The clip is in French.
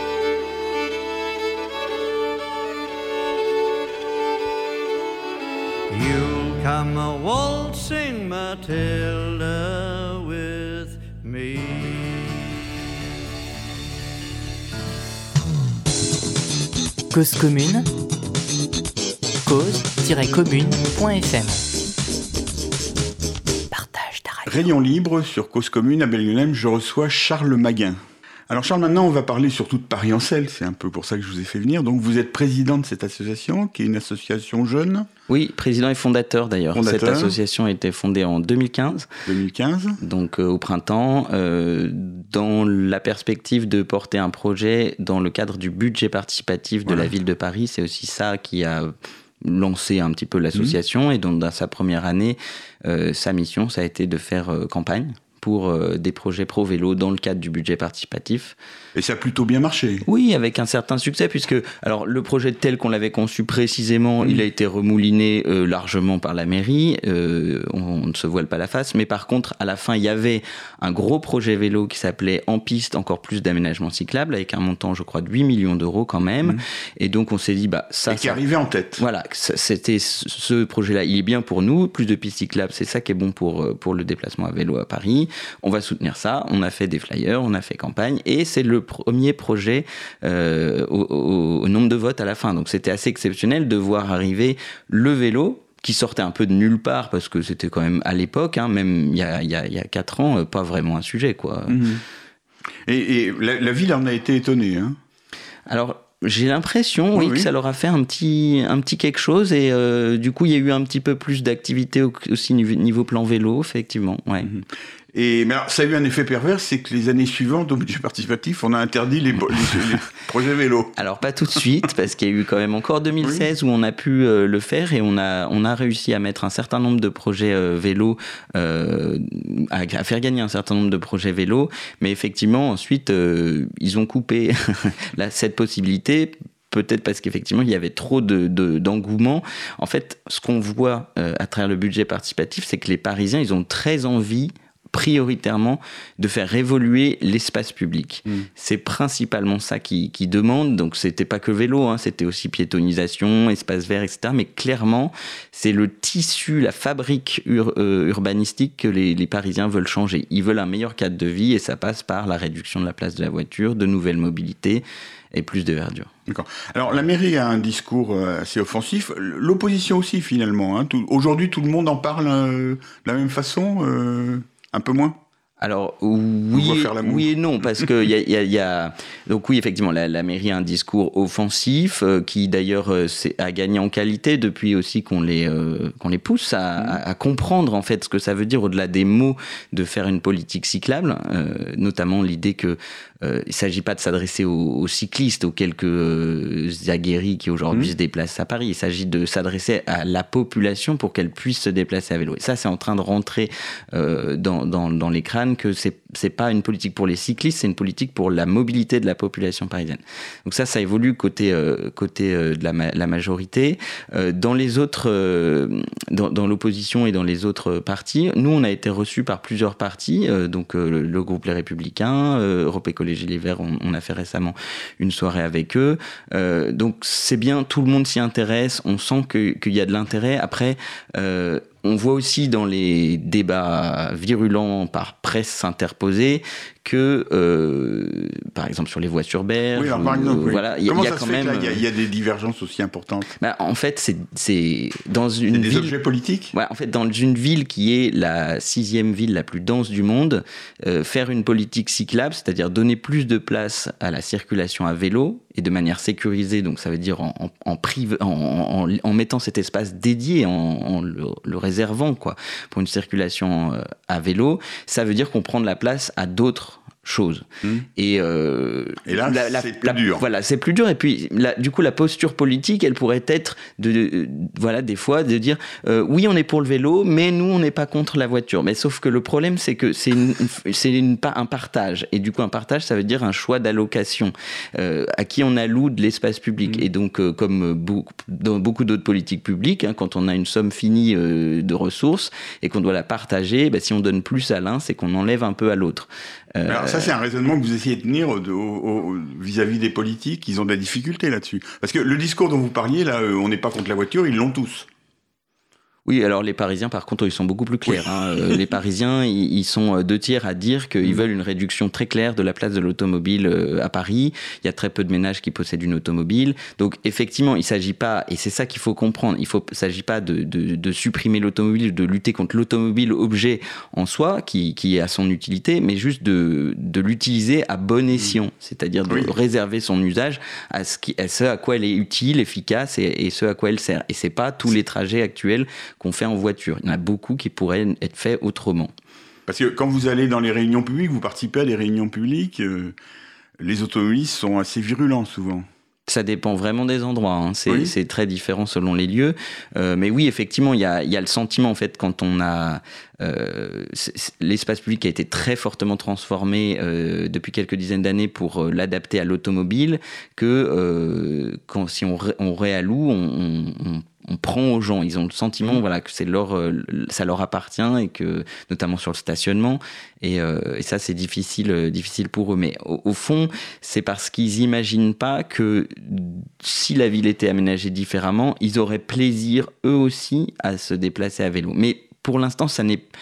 Come a waltzing Matilda with me. Cause commune, cause-commune.fm. Partage ta radio. Rayon libre sur Cause Commune à Belguenem, je reçois Charles Maguin. Alors Charles, maintenant on va parler surtout de Paris-en-Selle, c'est un peu pour ça que je vous ai fait venir. Donc vous êtes président de cette association, qui est une association jeune, Oui, président et fondateur d'ailleurs. Fondateur. Cette association a été fondée en 2015, 2015. donc euh, au printemps, euh, dans la perspective de porter un projet dans le cadre du budget participatif de Voilà. la ville de Paris. C'est aussi ça qui a lancé un petit peu l'association et donc dans sa première année, euh, sa mission, ça a été de faire campagne pour euh, des projets pro-vélo dans le cadre du budget participatif. Et ça a plutôt bien marché. Oui, avec un certain succès, puisque alors le projet tel qu'on l'avait conçu précisément, il a été remouliné euh, largement par la mairie. euh, on, on ne se voile pas la face, mais par contre, à la fin, il y avait un gros projet vélo qui s'appelait En piste, encore plus d'aménagement cyclable, avec un montant, je crois, de 8 millions d'euros quand même. Mhm. Et donc, on s'est dit, bah ça, et qui ça- arrivait en tête. voilà, c'était ce ce projet-là, il est bien pour nous, plus de pistes cyclables, c'est ça qui est bon pour, euh, pour le déplacement à vélo à Paris. On va soutenir ça, on a fait des flyers, on a fait campagne, et c'est le premier projet euh, au, au- au nombre de votes à la fin. Donc c'était assez exceptionnel de voir arriver le vélo qui sortait un peu de nulle part, parce que c'était quand même à l'époque, hein, même il y a, il y, a, il y a 4 ans, pas vraiment un sujet. quoi. Mhm. Et, et la, la ville en a été étonnée. Hein. Alors, j'ai l'impression, oui, Oui, oui. que ça leur a fait un petit, un petit quelque chose et euh, du coup, il y a eu un petit peu plus d'activité au- aussi niveau, niveau plan vélo, effectivement. Ouais. Mhm. Et mais alors, ça a eu un effet pervers, c'est que les années suivantes, au budget participatif, on a interdit les, les- les projets vélos. Alors pas tout de suite, parce qu'il y a eu quand même encore 2016 où on a pu euh, le faire et on a, on a réussi à mettre un certain nombre de projets euh, vélo, euh, à, à faire gagner un certain nombre de projets vélo, mais effectivement ensuite ils ont coupé la, cette possibilité. Peut-être parce qu'effectivement il y avait trop de, de- d'engouement. En fait, ce qu'on voit euh, à travers le budget participatif, c'est que les Parisiens ils ont très envie prioritairement de faire évoluer l'espace public. Mm. C'est principalement ça qui, qui demande. Donc c'était pas que vélo, hein, c'était aussi piétonisation, espace vert, etc. Mais clairement, c'est le tissu, la fabrique ur- euh, urbanistique que les, les Parisiens veulent changer. Ils veulent un meilleur cadre de vie et ça passe par la réduction de la place de la voiture, de nouvelles mobilités et plus de verdure. D'accord. Alors la mairie a un discours euh, assez offensif, l'opposition aussi finalement. Hein. Aujourd'hui tout le monde en parle euh, de la même façon, euh, un peu moins? Alors oui, oui et non parce que il y a, y a- il y a- donc oui effectivement la, la mairie a un discours offensif euh, qui d'ailleurs euh, a gagné en qualité depuis aussi qu'on les euh, qu'on les pousse à, à- à comprendre en fait ce que ça veut dire au-delà des mots de faire une politique cyclable notamment l'idée que euh, il s'agit pas de s'adresser aux, aux cyclistes aux quelques euh, aguerris qui aujourd'hui Mhm. se déplacent à Paris il s'agit de s'adresser à la population pour qu'elle puisse se déplacer à vélo et ça c'est en train de rentrer euh, dans, dans, dans les crânes que c'est c'est pas une politique pour les cyclistes, c'est une politique pour la mobilité de la population parisienne. Donc ça, ça évolue côté euh, côté euh, de la, ma- la majorité. Euh, dans les autres, euh, dans, dans l'opposition et dans les autres partis, nous on a été reçus par plusieurs partis, euh, donc euh, le, le groupe Les Républicains, euh, Europe Écologie Les on, a fait récemment une soirée avec eux. Euh, donc c'est bien, tout le monde s'y intéresse, on sent qu'il y a de l'intérêt. Après. euh, on voit aussi dans les débats virulents par presse interposée que, euh, par exemple, sur les voies sur berge, Oui, alors par exemple, oui. voilà, il y a- comment il y a ça se fait même. là, il y a- il y, a des divergences aussi importantes? Bah, en fait, c'est- c'est dans une des ville. objets politiques? Ouais, en fait, dans une ville qui est la sixième ville la plus dense du monde, euh, faire une politique cyclable, c'est-à-dire donner plus de place à la circulation à vélo et de manière sécurisée, donc ça veut dire en, en, en, en, mettant cet espace dédié, en, en le, le réservant quoi, pour une circulation euh, à vélo, ça veut dire qu'on prend de la place à d'autres choses. Hmm. Et, euh, Et là, c'est plus dur. Voilà, c'est plus dur. Et puis, la- du coup, la posture politique, elle pourrait être de, de- voilà, des fois, de dire euh, oui, on est pour le vélo, mais nous, on n'est pas contre la voiture. Mais sauf que le problème, c'est que c'est un partage. Et du coup, un partage, ça veut dire un choix d'allocation euh, à qui on alloue de l'espace public. Mmh. Et donc, euh, comme beaucoup, dans beaucoup d'autres politiques publiques, hein, quand on a une somme finie euh, de ressources et qu'on doit la partager, bah, si on donne plus à l'un, c'est qu'on enlève un peu à l'autre. Euh, Alors ça, c'est un raisonnement que vous essayez de tenir vis-à-vis des politiques. Ils ont de la difficulté là-dessus. Parce que le discours dont vous parliez, là, euh, on n'est pas contre la voiture, ils l'ont tous. Oui, alors les Parisiens, par contre, ils sont beaucoup plus clairs. hein. Euh, les Parisiens, ils, sont euh, deux tiers à dire qu'ils Mm. veulent une réduction très claire de la place de l'automobile euh, à Paris. Il y a très peu de ménages qui possèdent une automobile. Donc, effectivement, il s'agit pas, et c'est ça qu'il faut comprendre, il ne s'agit pas de, de- de supprimer l'automobile, de lutter contre l'automobile objet en soi, qui, qui a son utilité, mais juste de, de l'utiliser à bon escient, c'est-à-dire de Oui. réserver son usage à ce, qui, à ce à quoi elle est utile, efficace et, et ce à quoi elle sert. Et c'est pas tous les trajets actuels qu'on fait en voiture. Il y en a beaucoup qui pourraient être faits autrement. Parce que quand vous allez dans les réunions publiques, vous participez à des réunions publiques, euh, les automobilistes sont assez virulents souvent. Ça dépend vraiment des endroits. hein. C'est Oui. très différent selon les lieux. Euh, mais oui, effectivement, il y a, il y a le sentiment, en fait, quand on a. euh, L'espace public a été très fortement transformé euh, depuis quelques dizaines d'années pour l'adapter à l'automobile, que quand, si on réalloue, on, on- on- on prend aux gens. Ils ont le sentiment voilà, que c'est leur, euh, ça leur appartient, et que, notamment sur le stationnement. Et, euh, et ça, c'est difficile, euh, difficile pour eux. Mais au, au fond, c'est parce qu'ils imaginent pas que si la ville était aménagée différemment, ils auraient plaisir eux aussi à se déplacer à vélo. Mais pour l'instant, ça n'est